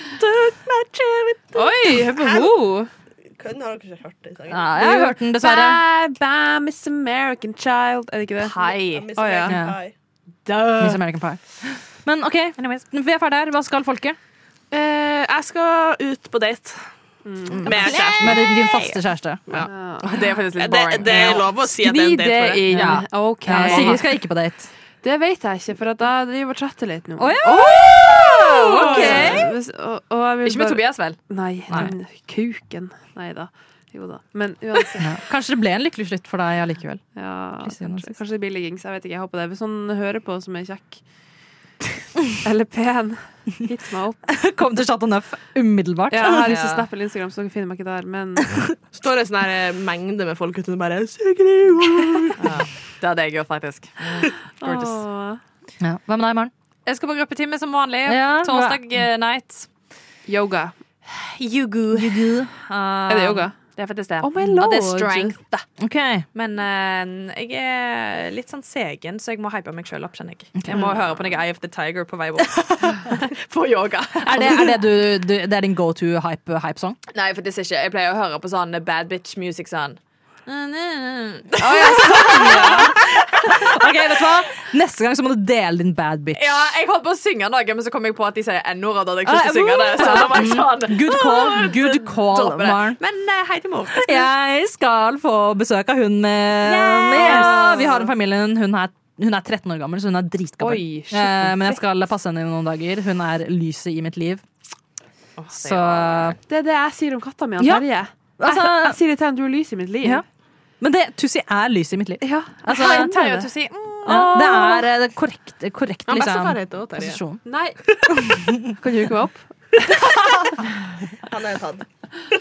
Took my cherry Oi, hør på henne! Kødden har dere ikke hørt den sangen? Ja, jeg har hørt den, dessverre. Bye, bye, Miss American Child. Er det ikke det? Hei. Miss Å, ja. American Ja. Pie. Miss American Pie. Men OK, anyways, vi er ferdig her. Hva skal folket? Eh, jeg skal ut på date. Med kjæresten. Med din din faste kjæreste. Det er faktisk litt Det, boring. det er lov å si at det er Gni en date det for deg. inn. Ja. OK. Ja, Sigrid skal ikke på date. Det vet jeg ikke, for at jeg driver og chatter litt nå. Å ja! Eh, hvis- Og, og jeg vil Ikke med bare- Tobias, vel? Nei, Nei. den kuken. Nei da. Jo da. Men uansett. Ja. Kanskje det ble en lykkelig slutt for deg allikevel. Ja, Christian kanskje, Narcissus. kanskje det blir liggings. Jeg vet ikke. Jeg håper det. Hvis noen hører på som er kjekk eller pen, hit meg opp. Kom til Chateau Neuf umiddelbart. Ja, jeg har ikke Ja. Snap eller Instagram, så dere finner meg ikke der. Men Står det en sånn her eh, mengde med folk ute og bare Sigrid, wow. Det hadde jeg gjort, faktisk. Åh. Ja. Hva med deg, Maren? Jeg skal på gruppetime som vanlig. Ja, Torsdag eh, night. Yoga. Yugu. Er det yoga? Ah, Det er faktisk det. Oh my Og det er lord. strength. da. Ok, Men eh, jeg er litt sånn segen, så jeg må hype meg sjøl opp, kjenner jeg. Jeg må høre på noe Eye of the Tiger på vei bort. på yoga. Er det, er det, du, du, det er din go to hype-song? Nei, faktisk ikke. Jeg pleier å høre på sånn bad bitch music sånn. Ok, vet du hva? Neste gang så må du dele din bad bitch. Ja, jeg holdt på å synge noe, men så kom jeg på at de sier n-ord, og da hadde jeg ikke lyst til å synge det. Så da var jeg sånn. Good call, good call, Dropper det. Maren. Men eh, hei til mor. Jeg skal få besøk av hun med ja, Vi har en familie. Hun er, hun er 13 år gammel, så hun er dritgammel. Oi, shit. Eh, men jeg skal passe henne i noen dager. Hun er lyset i mitt liv. Så Det er det jeg sier om katta mi, han Ja. Terje. Jeg, jeg altså, sier det til han du er lys i mitt liv. Ja. Men det, Tussi er lyset i mitt liv. Ja, Altså, jeg mener Terje og det. Tussi. mm. Ja, det er eh, det korrekte, korrekte Han liksom, bestefar heter også Terje. posisjon. Nei. Kan du ikke være opp? Han er tatt.